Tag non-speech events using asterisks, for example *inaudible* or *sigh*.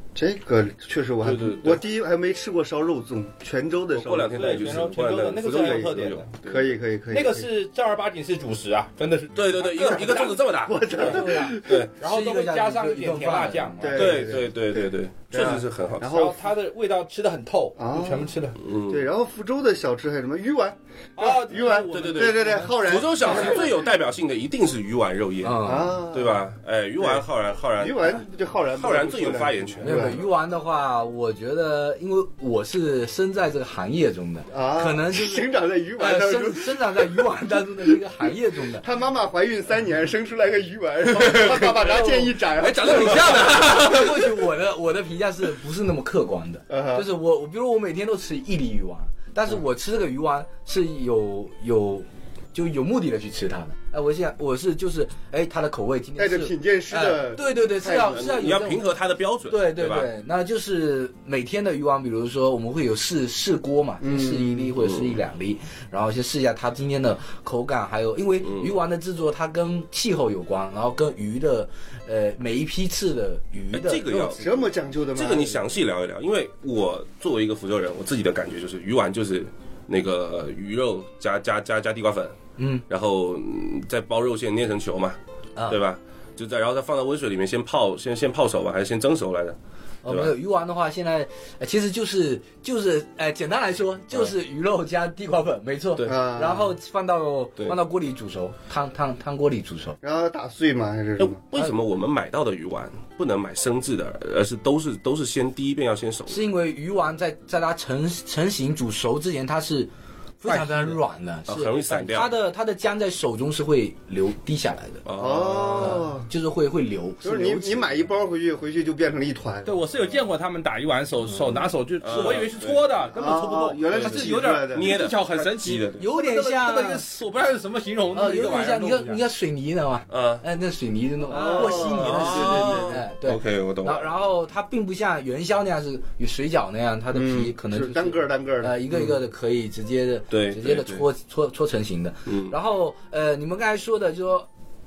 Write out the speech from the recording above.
这个确实我还对对对我第一还没吃过烧肉粽，泉州的我烧肉粽。过两天带你去对吃，泉州过泉州的两天那个带你去吃是很有特点的，可以可以可以，那个可以是正儿八经是主食啊，真的是。对对对，一个一个粽子这么大，对啊对然后都会加上一点甜辣酱嘛，对对对对对对，确实是很好然。吃然后后。它的味道吃的很透，啊就全部吃的。嗯，对，然后福州的小吃还有什么鱼丸啊哦鱼丸，对对对对对嗯对，浩然福州小吃最有代表性的一定是鱼丸肉叶，啊，啊，对？吧？哎，鱼丸、浩然、浩然鱼，丸就浩然，浩然最有发言权没有没有鱼丸的话，我觉得，因为我是身在这个行业中的，啊，可能就是 *laughs* 生长在鱼丸 *laughs* 呃，当生中。生长在鱼丸当中的一个行 *laughs*。业中的他妈妈怀孕三年，生出来个鱼 *laughs* 丸，然后他爸爸拿剑一斩，哎，长得挺像的。 *laughs* 或许我的我的评价是不是那么客观的？就是我我比如我每天都吃一粒鱼丸，但是我吃这个鱼丸是有有就有目的的去吃它的。哎，我想我是就是哎它的口味今天带着是品鉴师哎的，对对对是要是要有你要这种平和它的标准，对对吧？对，那就是每天的鱼丸，比如说我们会有试试锅嘛，嗯试一粒或者试一两粒，嗯然后先试一下它今天的口感，还有因为鱼丸的制作它跟气候有关，然后跟鱼的呃每一批次的鱼哎的这个要肉质这么讲究的吗？这个你详细聊一聊，因为我作为一个福州人，我自己的感觉就是鱼丸就是那个呃鱼肉加加加加地瓜粉，嗯，然后嗯再包肉馅捏成球嘛，啊对吧？就再然后再放到温水里面先泡，先先泡熟吧，还是先蒸熟来着？哦，对吧没有鱼丸的话，现在、呃其实就是就是呃，简单来说就是鱼肉加地瓜粉，没错。嗯对啊然后放到对放到锅里煮熟，汤汤汤锅里煮熟。然后打碎吗？还是什哎那么？为什么我们买到的鱼丸不能买生制的，而是都是都是先第一遍要先熟？是因为鱼丸在在它成成型煮熟之前，它是非常非常软的，是呃很容易散掉哦它的它的浆在手中是会流滴下来的，哦，就是会会流。就是流你起你买一包回去，回去就变成了一团。对，我是有见过他们打鱼丸手手拿手去吃，嗯我以为是搓的，根本搓不啊动。原来它是是有挤出来的点捏的技巧很神奇挤的对有点像那个我不知道是什么形容呃，的一有个玩点意儿弄像你一下，看你看水泥，你知道吗？嗯，哎，那水泥的那种哦和稀泥哦的，哎，对。 ，OK，我懂然后，了。然后它并不像元宵那样是有水饺那样，它的皮可能是单个儿单个儿呃的，一嗯个一个的可以直接的嗯对直接的对搓搓搓成型的。嗯，然后呃，你们刚才说的就说